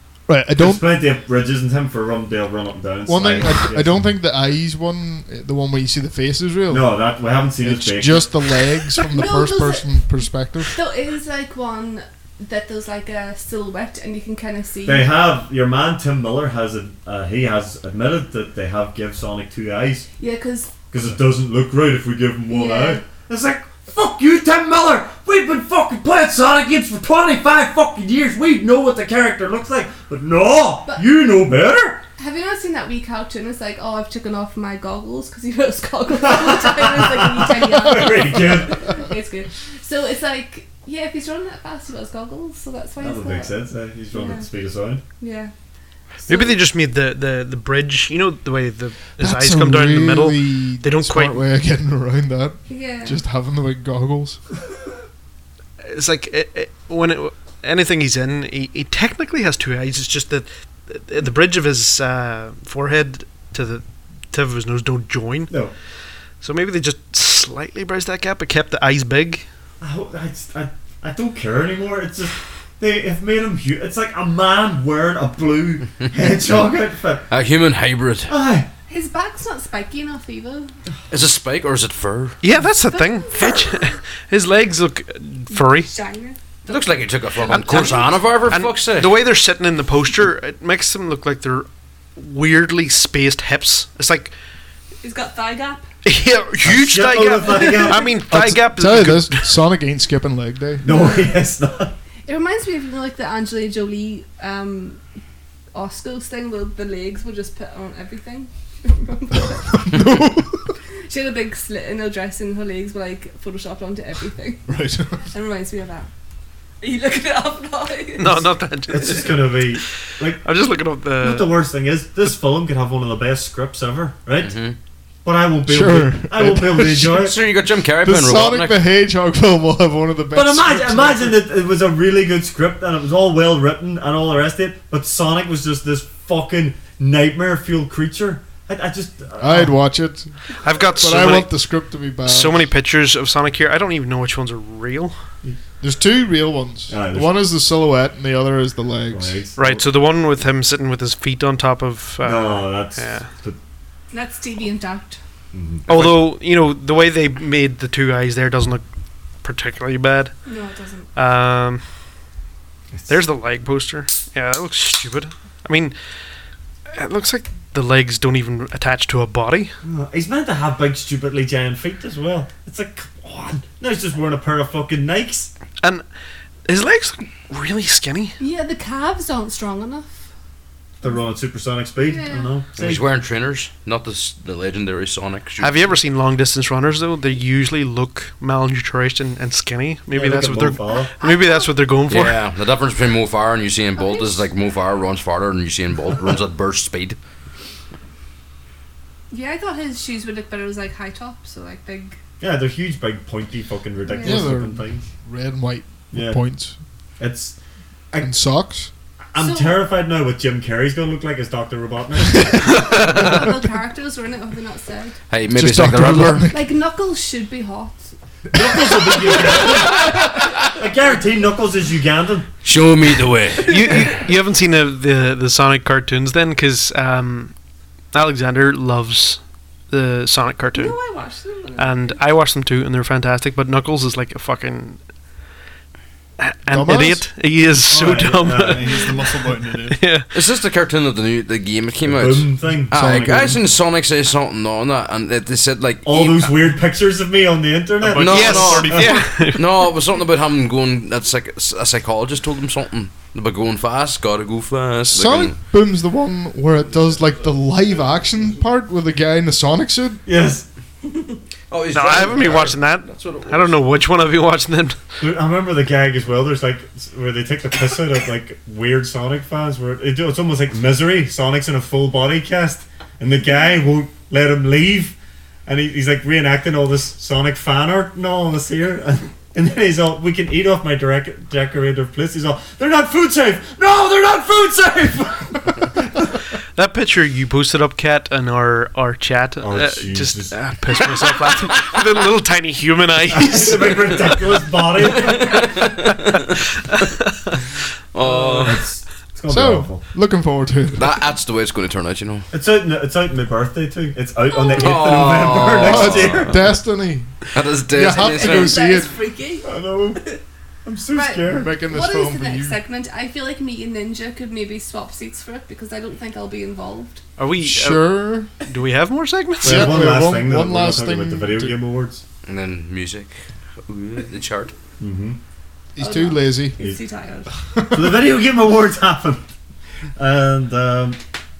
Right, I There's don't. plenty of bridges in him for Rumdale run up and down. One thing I, Sonic. I don't think the eyes one, uh, the one where you see the face, is real. No, that we haven't seen it's it. fake. just the legs from the No, first those are- person perspective. There is like one that there's like a silhouette and you can kind of see. They have your man Tim Miller has a, uh, he has admitted that they have give Sonic two eyes Yeah, because because it doesn't look right if we give him one Yeah. eye. It's like fuck you, Tim Miller. We've been fucking playing Sonic games for twenty five fucking years. We know what the character looks like, but no, But- you know better. have you not seen that wee cartoon? It's like, oh, I've taken off my goggles because he wears goggles all the time. It's like a wee tiny eye. Very good. It's good. So it's like, yeah, if he's running that fast, he wears goggles, so that's why That he's would got make it. sense. eh? He's running at Yeah. the speed of sound. Yeah. Maybe So- they just made the, the, the bridge, you know, the way the, his That's eyes a come down in the middle. really They don't smart quite- way of getting around that. Yeah. Just having the big goggles. It's like it, it, when it, anything he's in, he, he technically has two eyes. It's just that the, the bridge of his uh, forehead to the tip of his nose don't join. No, So maybe they just slightly bridged that gap, but kept the eyes big. I, ho- I, just- I, I don't care anymore. It's just they have made him. Hu- it's like a man wearing a blue hedgehog outfit. A human hybrid. Aye. His back's not spiky enough either. Is it Spike or is it Fur? Yeah, that's the thing. his legs look furry. Shiny. It looks like he took a fucking And- Cortana for And fuck's sake. the way they're sitting in the posture, it makes them look like they're weirdly spaced hips. It's like He's got thigh gap. yeah, huge thigh shitload of gap. thigh gap. I mean, I'll thigh t- gap is Tell you a good- this, Sonic ain't skipping leg day. No, yes, not. It reminds me of you know, like the Angelina Jolie um, Oscars thing where the legs were just put on everything. She had a big slit in her dress and her legs were like photoshopped onto everything. Right. It reminds me of that. Are you looking it up now? No, not that. It's just gonna be. I'm just looking up But the the. worst thing is, this film could have one of the best scripts ever, right? Mm-hmm. Mhm. But I won't be Sure. able. To, I won't be able to enjoy it. So you got Jim Carrey The playing Sonic Robotnik. the Hedgehog film will have one of the best. But imagine, scripts imagine that it was a really good script and it was all well written and all the rest of it. But Sonic was just this fucking nightmare fueled creature. I, I just. uh, oh, I'd watch it, I've got but so I many, want the script to be bad. so many pictures of Sonic here. I don't even know which ones are real. There's two real ones. Aye, there's- one is the silhouette, and the other is the legs. Legs. Right. So the one with him sitting with his feet on top of. Uh, no, that's. yeah. but- That's TV and doubt. Although you know the way they made the two eyes there doesn't look particularly bad. No, it doesn't. Um, there's the leg poster. Yeah, that looks stupid. I mean, it looks like the legs don't even attach to a body. Uh, He's meant to have big, stupidly giant feet as well. It's like, come on. Now he's just wearing a pair of fucking Nikes. And his legs look really skinny. Yeah, the calves aren't strong enough. They run at supersonic speed. I Yeah. don't know. And he's wearing trainers, not the, s- the legendary Sonic. suit. Have you ever seen long distance runners though? They usually look malnourished and, and skinny. Maybe that's what they're they're. maybe that's what they're going for. Yeah, the difference between Mo Farah and Usain Bolt is like Mo Farah runs farther and Usain Bolt runs at burst speed. Yeah, I thought his shoes would look better as like high top, so like big. Yeah, they're huge, big, pointy, fucking ridiculous Yeah, they're- looking things. Red and white Yeah, points it's. and socks. I'm So- terrified now what Jim Carrey's gonna look like as Doctor Robotnik. Knuckle characters were in it, what have they not said? Hey, maybe Just it's like the Dr. Riddler. Like Knuckles should be hot. I guarantee Knuckles is Ugandan. Show me the way. you, you you haven't seen the the, the Sonic cartoons then, because um, Alexander loves the Sonic cartoon, No, I watched them. when I- and I watched them too, and they're fantastic. But Knuckles is like a fucking a- an Dumbass? idiot. He Oh, is so Alright, dumb. uh, He's the muscle bound to do. yeah, Is this the cartoon of the new the game that came out? Boom thing. Aye, Sonic Ah, I Boom. seen Sonic say something on that, and they, they said like All he- those weird pictures of me on the internet. No, yes, no. yeah. No, it was something about him going. That's like a psychologist told him something about going fast. Gotta go fast. Sonic Like, Boom's the one where it does like the live action part with the guy in the Sonic suit. Yes, oh, he's No, I driving haven't been a car. watching that. That's what it was. I don't know which one I've been watching then. I remember the gag as well. There's like s- where they take the piss out of like weird Sonic fans. Where they do it's almost like misery. Sonic's in a full body cast, and the guy won't let him leave, and he, he's like reenacting all this Sonic fan art and all this here. And, and then he's all, "We can eat off my direct decorative place." He's all, "They're not food safe. No, they're not food safe." That picture you posted up, Kat, in our our chat, Oh, uh, Jesus. just uh, pissed myself laughing. the little tiny human eyes. it's a big ridiculous body. Oh, It's, it's gonna be So awful. looking forward to it. that, that's the way it's going to turn out. You know. It's out. in- It's out my birthday too. It's out on the eighth of Aww. November next Oh, year. it's Destiny That is You have to go Destiny. see That is it. freaky. I know. I'm so Right. scared. making this What is film the for you. next segment? I feel like me and Ninja could maybe swap seats for it because I don't think I'll be involved. Are we? uh, Sure. do we have more segments? Yeah, Well, one we have last one- thing. Though, one we're not last talking about the thing video to- game awards. And then music. Ooh, the chart. Mm-hmm. He's too lazy. He's too tired. so the video game awards happened, and um,